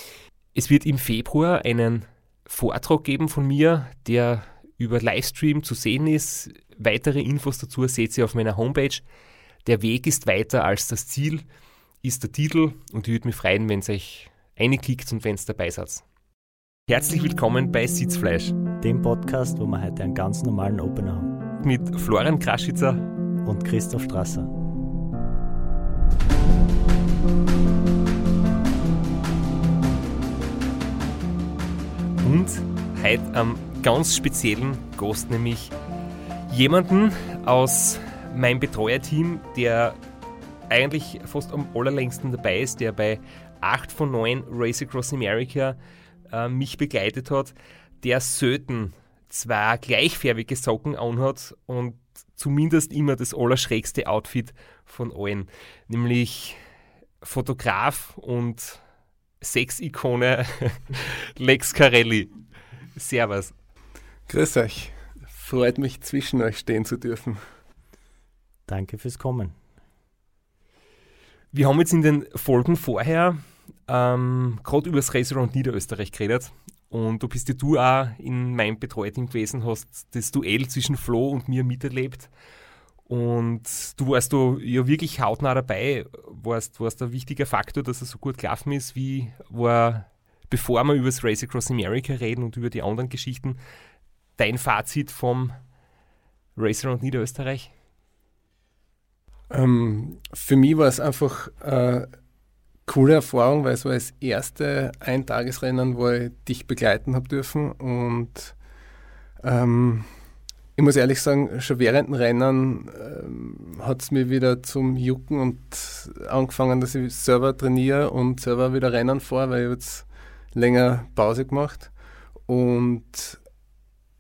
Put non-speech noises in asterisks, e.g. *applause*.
Es wird im Februar einen Vortrag geben von mir, der über Livestream zu sehen ist. Weitere Infos dazu seht ihr auf meiner Homepage. Der Weg ist weiter als das Ziel, ist der Titel und ich würde mich freuen, wenn ihr euch einklickt und wenn ihr dabei seid. Herzlich willkommen bei Sitzfleisch, dem Podcast, wo wir heute einen ganz normalen Opener haben. Mit Florian Kraschitzer und Christoph Strasser. Und heute am ganz speziellen Gast, nämlich jemanden aus meinem Betreuerteam, der eigentlich fast am allerlängsten dabei ist, der bei 8 von 9 Race Across America äh, mich begleitet hat, der selten zwei gleichfärbige Socken anhat und zumindest immer das allerschrägste Outfit von allen, nämlich Fotograf und Sexikone *laughs* Lex Carelli. Servus. Grüß euch. Freut mich, zwischen euch stehen zu dürfen. Danke fürs Kommen. Wir haben jetzt in den Folgen vorher ähm, gerade über das Race Around Niederösterreich geredet. Und du bist ja du auch in meinem Betreuteam gewesen, hast das Duell zwischen Flo und mir miterlebt. Und du warst da ja wirklich hautnah dabei, warst, warst ein wichtiger Faktor, dass es so gut gelaufen ist. Wie war, bevor wir über das Race Across America reden und über die anderen Geschichten, dein Fazit vom Race Around Niederösterreich? Ähm, für mich war es einfach eine coole Erfahrung, weil es war das erste Eintagesrennen, wo ich dich begleiten habe dürfen und ähm, ich muss ehrlich sagen, schon während dem Rennen ähm, hat es mir wieder zum Jucken und angefangen, dass ich selber trainiere und selber wieder Rennen fahre, weil ich jetzt länger Pause gemacht. Und